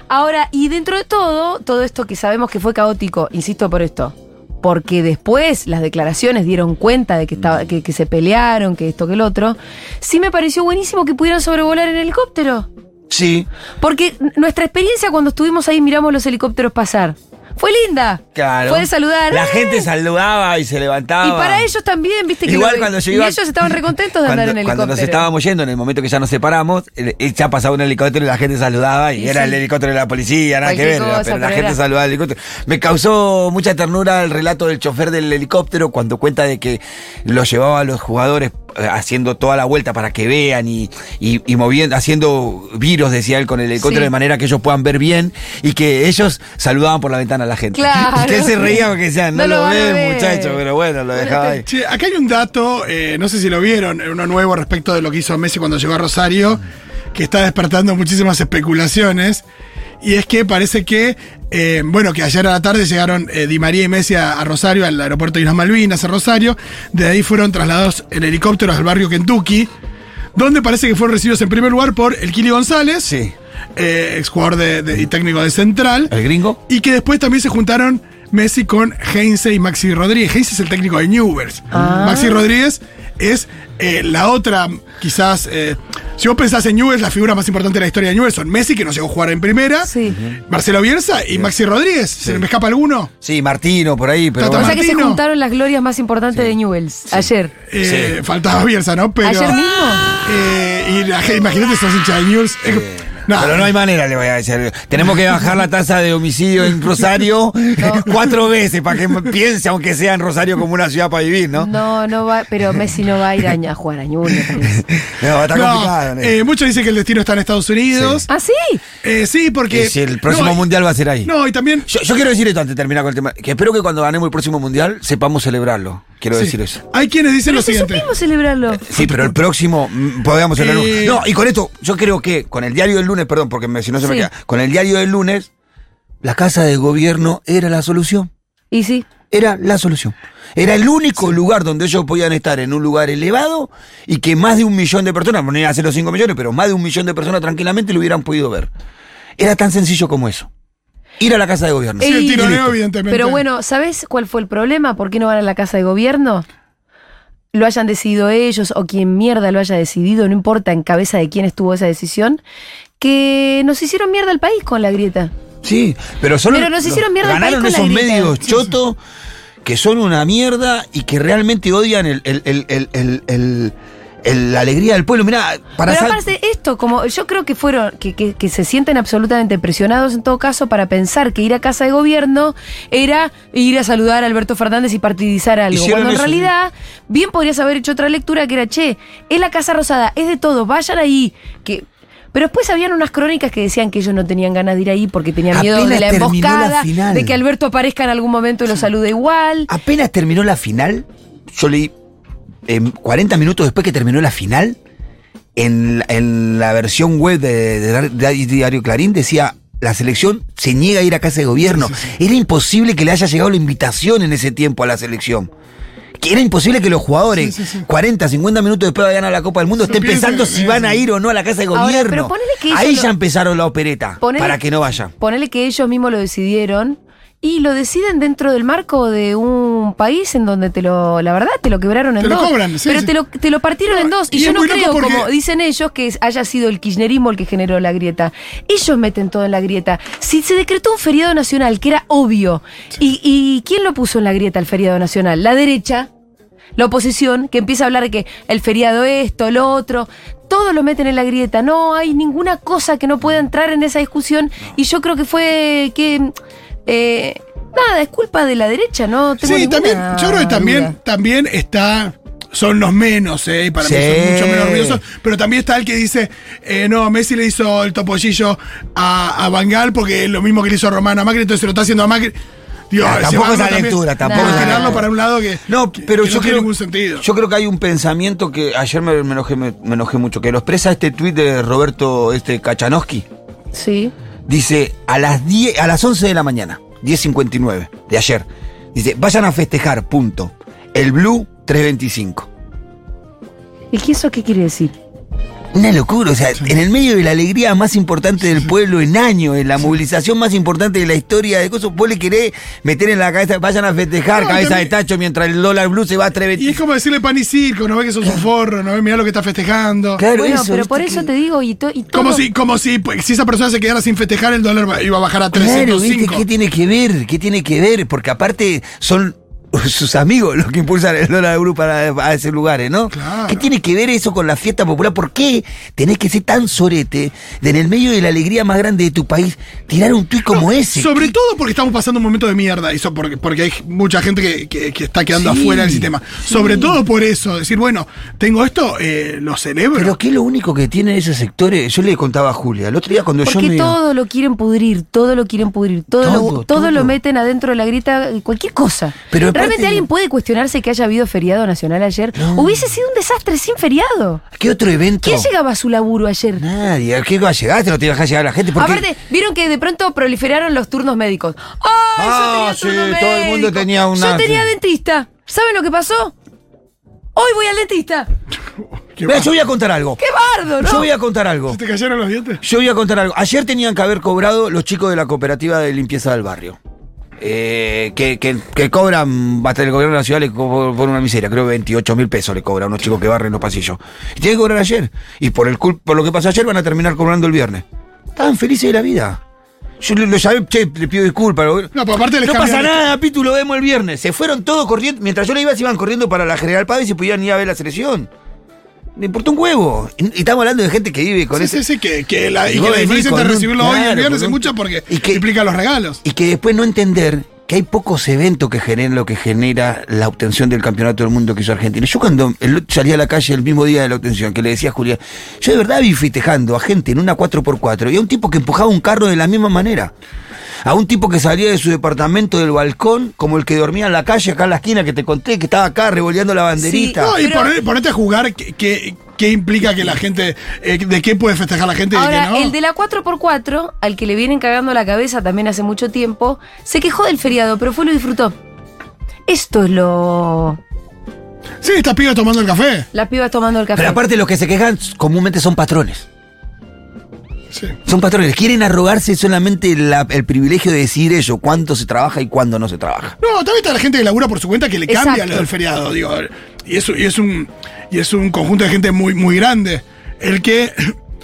Ahora, y dentro de todo, todo esto que sabemos que fue caótico, insisto por esto, porque después las declaraciones dieron cuenta de que, Mm. estaba, que, que se pelearon, que esto, que el otro, sí me pareció buenísimo que pudieran sobrevolar en helicóptero. Sí. Porque n- nuestra experiencia cuando estuvimos ahí y miramos los helicópteros pasar, fue linda. Claro. Fue de saludar. La ¡eh! gente saludaba y se levantaba. Y para ellos también, viste que Igual lo- cuando yo y iba- ellos estaban recontentos de Cuando, andar en helicóptero. cuando nos estábamos yendo, en el momento que ya nos separamos, el- el- ya pasaba un helicóptero y la gente saludaba y, Y era sí. el helicóptero de la policía, nada que Cualquier ver, cosa, pero la pero gente era- saludaba el helicóptero. Me causó mucha ternura el relato del chofer del helicóptero cuando cuenta de que lo llevaba a los jugadores eh, haciendo toda la vuelta para que vean y, y- y moviendo, haciendo viros, decía él, con el helicóptero Sí. de manera que ellos puedan ver bien y que ellos saludaban por la ventana a la gente. Claro. Y que él se reía porque decían, no, No lo lo, van a ven, ver". muchachos, pero bueno, lo dejaba ahí. Che, acá hay un dato, eh, no sé si lo vieron, uno nuevo respecto de lo que hizo Messi cuando llegó a Rosario, que está despertando muchísimas especulaciones. Y es que parece que, eh, bueno, que ayer a la tarde llegaron eh, Di María y Messi a, a Rosario, al aeropuerto de Islas Malvinas, a Rosario. De ahí fueron trasladados en helicópteros al barrio Kentucky, donde parece que fueron recibidos en primer lugar por El Kili González, Sí. eh, exjugador de, de- y técnico de Central. ¿El gringo? Y que después también se juntaron Messi con Heinze y Maxi Rodríguez. Heinze es el técnico de Newell's. Ah. Maxi Rodríguez es eh, la otra, quizás. eh, si vos pensás en Newell's, la figura más importante de la historia de Newell's son Messi, que no llegó a jugar en primera. Sí. Marcelo Bielsa y Maxi Rodríguez. ¿Se me escapa alguno? Sí, Martino, por ahí, pero. Tata O bueno. sea que se Martino. juntaron las glorias más importantes de Newells ayer. Eh, Faltaba Bielsa, ¿no? Pero, ¿Ayer mismo? eh, y la- imagínate, sos hincha de Newell's. Eh, No. Pero no hay manera, le voy a decir. Tenemos que bajar la tasa de homicidio en Rosario cuatro veces para que piense, aunque sea en Rosario como una ciudad para vivir, ¿no? No, No, no va, pero Messi no va a ir a, Ña- a jugar a Ñuble, parece. está No, complicado. ¿no? eh, muchos dicen que el destino está en Estados Unidos. ¿Ah, sí? Eh, sí, porque. Y si el próximo no, y- mundial va a ser ahí. No, y también. Yo, yo quiero decir esto antes de terminar con el tema. Que espero que cuando ganemos el próximo mundial sepamos celebrarlo. Quiero sí. decir eso. Hay quienes dicen Pero lo si siguiente. supimos celebrarlo. Sí, pero el próximo mm, podríamos tener un- Eh. No, y con esto, yo creo que con el diario del lunes, perdón, porque me- si no se me Sí. queda, con el diario del lunes, la casa de gobierno era la solución. Y sí. Era la solución. Era el único lugar donde ellos podían estar en un lugar elevado y que más de un millón de personas, no iba a ser los 5 millones, pero más de un millón de personas tranquilamente lo hubieran podido ver. Era tan sencillo como eso. Ir a la casa de gobierno. Sí, el Ey, tironeo, listo. evidentemente. Pero bueno, ¿sabés cuál fue el problema? ¿Por qué no van a la casa de gobierno? Lo hayan decidido ellos o quien mierda lo haya decidido, no importa en cabeza de quién estuvo esa decisión, que nos hicieron mierda al país con la grieta. Sí, pero solo. Pero nos hicieron mierda el Ganaron país esos con la grieta. medios Sí, sí. chotos que son una mierda y que realmente odian el, el- el- el- el- el- el- la alegría del pueblo. Mirá, para Pero sal- aparte esto, como yo creo que fueron, que, que- que se sienten absolutamente presionados en todo caso para pensar que ir a casa de gobierno era ir a saludar a Alberto Fernández y partidizar algo. Hicieron cuando en eso, realidad, bien podrías haber hecho otra lectura que era, che, es la Casa Rosada, es de todo, vayan ahí. Que... Pero después habían unas crónicas que decían que ellos no tenían ganas de ir ahí porque tenían miedo de Apenas la terminó la emboscada, final. de que Alberto aparezca en algún momento y lo salude igual. Apenas terminó la final, yo leí em, 40 minutos después que terminó la final, en, la- en la versión web de, de- de Diario Clarín decía. La selección se niega a ir a casa de gobierno. Era imposible que le haya llegado la invitación en ese tiempo a la selección. Que era imposible que los jugadores, 40, 50 minutos después de ganar la Copa del Mundo, estén Empiecen, pensando si van a ir o no a la casa de Ahora, gobierno. pero ponele que ellos Ahí lo- ya empezaron la opereta Ponele- para que no vayan. Ponele que ellos mismos lo decidieron y lo deciden dentro del marco de un país en donde te lo, la verdad, te lo quebraron en Te lo dos. cobran, sí, pero sí. te, lo, te lo partieron en dos. Y, y yo es no muy loco creo, porque- como dicen ellos, que es- haya sido el kirchnerismo el que generó la grieta. Ellos meten todo en la grieta. Si se decretó un feriado nacional, que era obvio, y, ¿y quién lo puso en la grieta el feriado nacional? La derecha la oposición, que empieza a hablar de que el feriado esto, lo otro, todos lo meten en la grieta, no hay ninguna cosa que no pueda entrar en esa discusión y yo creo que fue que... eh, nada, es culpa de la derecha, ¿no? Tengo Sí, ninguna también. Yo creo que también, duda. también está. Son los menos, ¿eh? Y Para mí Sí. son mucho menos orgullosos. Pero también está el que dice: eh, No, Messi le hizo el topollillo a, a Bangal porque es lo mismo que le hizo Román a Macri, entonces se lo está haciendo a Macri. Digo, Ah, ese tampoco bando esa también- lectura, tampoco como esa tirarlo lectura. para un lado que No, que- pero que yo no creo, tiene ningún sentido. Yo creo que hay un pensamiento que ayer me, me enojé, me, me enojé mucho, que lo expresa este tuit de Roberto este, Kachanowski. Sí. Dice, a las, 10, a las 11 de la mañana, 10.59 de ayer, dice, vayan a festejar, punto. El Blue 325. ¿Y qué eso qué quiere decir? Una locura, o sea, en el medio de la alegría más importante del pueblo en años, en la movilización más importante de la historia de cosas, vos le querés meter en la cabeza, vayan a festejar, No, cabeza de también- tacho, mientras el dólar blue se va Y a es 325. como decirle pan y circo, no ve que sos un forro, no ve, mirá lo que está festejando. Claro, bueno, eso, pero ¿viste por que- eso te digo y, to- y todo... Como si, como si, pues, si esa persona se quedara sin festejar, el dólar va- iba a bajar a Claro, ¿viste 305. qué tiene que ver? ¿Qué tiene que ver? Porque aparte son sus amigos los que impulsan el dólar blue para a esos lugares, ¿no? Claro. ¿Qué tiene que ver eso con la fiesta popular? ¿Por qué tenés que ser tan sorete de en el medio de la alegría más grande de tu país tirar un tuit como ese? Sobre todo porque estamos pasando un momento de mierda, eso porque, porque hay mucha gente que, que- que está quedando Sí, afuera del sistema. Sobre todo por eso, decir, bueno, tengo esto, eh, lo celebro. Pero que es lo único que tienen esos sectores. Yo le contaba a Julia, el otro día cuando yo Porque me. todo lo quieren pudrir, todo lo quieren pudrir, todo, Todo, lo, todo todo. lo meten adentro de la grita, eh, cualquier cosa. Pero aparte- ¿Realmente alguien puede cuestionarse que haya habido feriado nacional ayer? No. Hubiese sido un desastre sin feriado. ¿Qué otro evento? ¿Quién llegaba a su laburo ayer? Nadie. ¿A ¿Qué va a llegar? Te lo te vas a llegar a la gente. Porque... Aparte, vieron que de pronto proliferaron los turnos médicos. ¡Ay, yo tenía turno Ah, sí, todo el médico! mundo tenía una- Yo tenía dentista. ¿Saben lo que pasó? Hoy voy al dentista. ¿Qué Mira, va? yo voy a contar algo. ¡Qué bardo, no! Yo voy a contar algo. ¿Se te cayeron los dientes? Yo voy a contar algo. Ayer tenían que haber cobrado los chicos de la cooperativa de limpieza del barrio. Eh, que, que- que cobran, hasta el gobierno de la ciudad le co- por una miseria, creo que 28 mil pesos le cobran a unos chicos que barren los pasillos. Y tienen que cobrar ayer. Y por, el cul- por lo que pasó ayer van a terminar cobrando el viernes. Estaban felices de la vida. Yo lo, lo llamé, che, le pido disculpas. lo- No, pero aparte les no cambian pasa el- nada, Pitu, lo vemos el viernes. Se fueron todos corriendo. Mientras yo le iba, se iban corriendo para la General Paz y se pudieran ir a ver la selección. le importa un huevo. Y, y estamos hablando de gente que vive con Sí, ese. sí, sí, que, que la, y Y que vos la venís diferencia con entre un- recibirlo hoy y el claro, viernes con es un- mucha porque y que- implica los regalos. Y que después no entender que hay pocos eventos que generan lo que genera la obtención del campeonato del mundo que hizo Argentina. Yo cuando el otro- salí a la calle el mismo día de la obtención, que le decía a Julián, yo de verdad vi festejando a gente en una 4x4 y a un tipo que empujaba un carro de la misma manera. A un tipo que salía de su departamento del balcón, como el que dormía en la calle acá en la esquina que te conté, que estaba acá revoleando la banderita. No, y Pero- poner- ponete a jugar qué- qué qué implica que la gente, eh, de qué puede festejar la gente y de qué Ahora, no. el de la 4x4, al que le vienen cagando la cabeza también hace mucho tiempo, se quejó del feriado, pero fue y lo disfrutó. Esto es lo. Sí, estás pibas tomando el café. Las pibas tomando el café. Pero aparte los que se quejan comúnmente son patrones. Sí. Son patrones, quieren arrogarse solamente la- el privilegio de decidir ellos cuánto se trabaja y cuándo no se trabaja. No, también está la gente que labura por su cuenta que le cambia Exacto. lo del feriado, digo. Y es, y es un y es un conjunto de gente muy, muy grande. El que